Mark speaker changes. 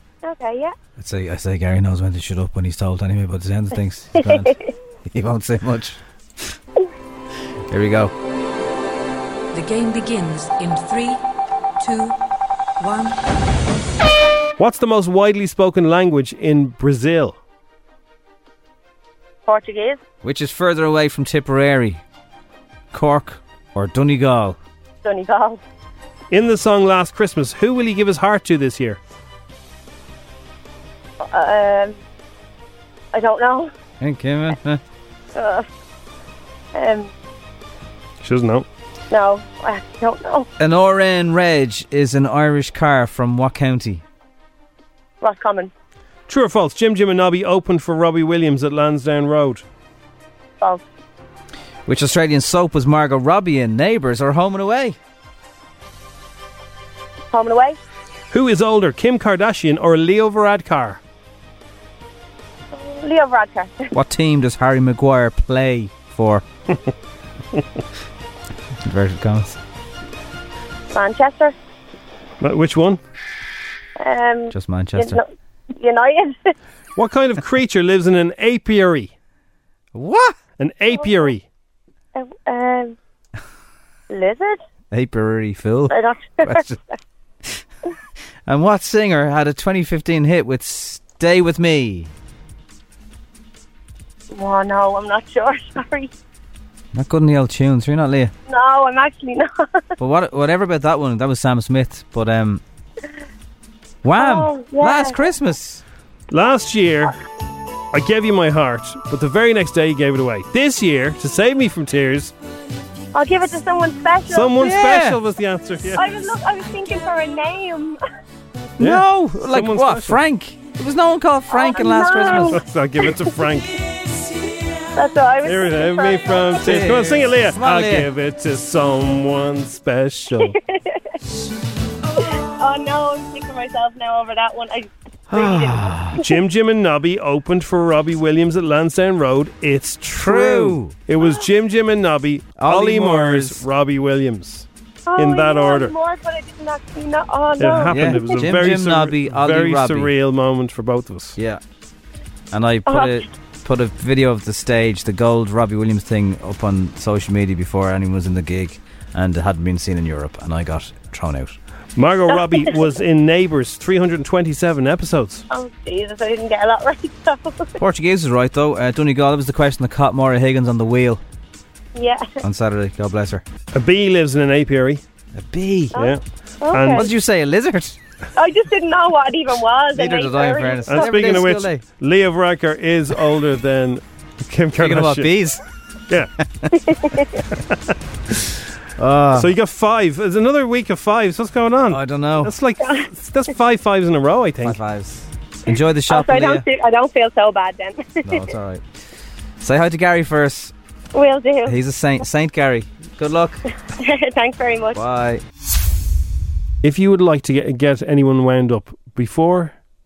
Speaker 1: Okay, yeah.
Speaker 2: I'd say, I say Gary knows when to shut up when he's told anyway, but the sounds of things, he's grand.
Speaker 1: okay,
Speaker 2: he won't say much. Here we go.
Speaker 3: The game begins in three, two, one.
Speaker 4: What's the most widely spoken language in Brazil?
Speaker 1: Portuguese,
Speaker 2: Which is further away from Tipperary, Cork, or Donegal?
Speaker 1: Donegal,
Speaker 4: In the song Last Christmas, who will he give his heart to this year?
Speaker 1: um, I don't know.
Speaker 2: Thank you, man. Huh?
Speaker 1: Uh, um,
Speaker 4: She doesn't know.
Speaker 1: no, I don't know.
Speaker 2: An Oran Reg is an Irish car from what county?
Speaker 1: Lost common,
Speaker 4: True or false? Jim Jim and Nobby opened for Robbie Williams at Lansdowne Road.
Speaker 1: false,
Speaker 2: Which Australian soap was Margot Robbie in? Neighbours or Home and Away?
Speaker 1: home and away.
Speaker 4: Who is older, Kim Kardashian or Leo Varadkar?
Speaker 1: Leo Radker,
Speaker 2: What team does Harry Maguire play for? Inverted commas.
Speaker 1: Manchester,
Speaker 4: But Uh, Which one?
Speaker 1: um,
Speaker 2: Just Manchester.
Speaker 1: Uni- United,
Speaker 4: What kind of creature lives in an apiary?
Speaker 2: What?
Speaker 4: An apiary.
Speaker 1: um, lizard.
Speaker 2: Apiary Phil.
Speaker 1: I don't.
Speaker 2: Question. And what singer had a 2015 hit with Stay With Me?
Speaker 1: oh no, I'm not sure. Sorry,
Speaker 2: Not good in the old tunes, you're not Leah.
Speaker 1: no, I'm actually not.
Speaker 2: But what, whatever about that one, that was Sam Smith. But, um, Wham!
Speaker 1: Oh, yeah.
Speaker 2: Last Christmas!
Speaker 4: Last year, I gave you my heart, but the very next day you gave it away. This year, to save me from tears,
Speaker 1: I'll give it to someone special.
Speaker 4: someone special was the answer. Yeah.
Speaker 1: I was look. I was thinking for a name.
Speaker 4: Yeah.
Speaker 2: No! Like,
Speaker 4: Someone
Speaker 2: what?
Speaker 4: special.
Speaker 2: Frank? There was no one called Frank in Last
Speaker 1: Oh, no.
Speaker 2: Christmas.
Speaker 4: Oh, I'll give it to Frank.
Speaker 1: That's what I was.
Speaker 4: Here it
Speaker 1: thinking
Speaker 4: is,
Speaker 1: for a
Speaker 4: me
Speaker 1: name.
Speaker 4: from tears. Come on, sing it, Leah.
Speaker 2: Come on,
Speaker 4: I'll
Speaker 2: Leah.
Speaker 4: give it to someone special.
Speaker 1: Oh no, I'm sick of myself now over that one. I really didn't.
Speaker 4: Jim Jim and Nobby opened for Robbie Williams at Lansdowne Road. It's true.
Speaker 2: True.
Speaker 4: It was Jim Jim and Nobby, Ollie
Speaker 2: Ollie
Speaker 4: Moores,
Speaker 2: Moores.
Speaker 4: Robbie Williams.
Speaker 1: Oh,
Speaker 4: In
Speaker 1: I
Speaker 4: that
Speaker 1: know,
Speaker 4: order.
Speaker 1: I'm bored, but I didn't actually know. Oh
Speaker 4: It happened.
Speaker 1: no.
Speaker 2: Yeah.
Speaker 4: It was a
Speaker 2: Jim
Speaker 4: very,
Speaker 2: Jim
Speaker 4: surre-
Speaker 2: Nobby, Ollie
Speaker 4: very
Speaker 2: Robbie.
Speaker 4: surreal moment for both of us.
Speaker 2: Yeah. And I put
Speaker 1: Oh.
Speaker 2: a put a video of the stage, the gold Robbie Williams thing, up on social media before anyone was in the gig, and it hadn't been seen in Europe, and I got thrown out.
Speaker 4: Margot Robbie was in Neighbours 327 episodes.
Speaker 1: Oh Jesus, I didn't get a lot right. So
Speaker 2: Portuguese is right though. Uh, Donegal, that was the question that caught Maura Higgins on the wheel
Speaker 1: yeah.
Speaker 2: on Saturday. God bless her.
Speaker 4: A bee lives in an apiary.
Speaker 2: A bee.
Speaker 1: Oh.
Speaker 4: Yeah.
Speaker 1: Okay.
Speaker 2: What did you say? A lizard?
Speaker 1: I just didn't know what it even was.
Speaker 2: Neither
Speaker 1: and
Speaker 2: did I, in
Speaker 1: very-
Speaker 2: fairness.
Speaker 4: And
Speaker 2: Every
Speaker 4: speaking
Speaker 2: day's
Speaker 4: of
Speaker 2: school day.
Speaker 4: which, Leah Racker is older than Kim
Speaker 2: Speaking about
Speaker 4: Kardashian.
Speaker 2: bees.
Speaker 4: Yeah.
Speaker 2: Ah.
Speaker 4: So you got five. There's another week of fives. What's going on?
Speaker 2: I don't know.
Speaker 4: That's like that's five fives in a row. I
Speaker 2: High
Speaker 4: think.
Speaker 2: fives. Enjoy the
Speaker 1: Oh,
Speaker 2: shop,
Speaker 1: so I
Speaker 2: Leah.
Speaker 1: don't. Feel, I don't feel so bad then.
Speaker 2: No, it's all right. Say hi to Gary first.
Speaker 1: Will do.
Speaker 2: He's a saint. Saint Gary. Good luck.
Speaker 1: Thanks very much.
Speaker 2: Bye.
Speaker 4: If you would like to get get anyone wound up before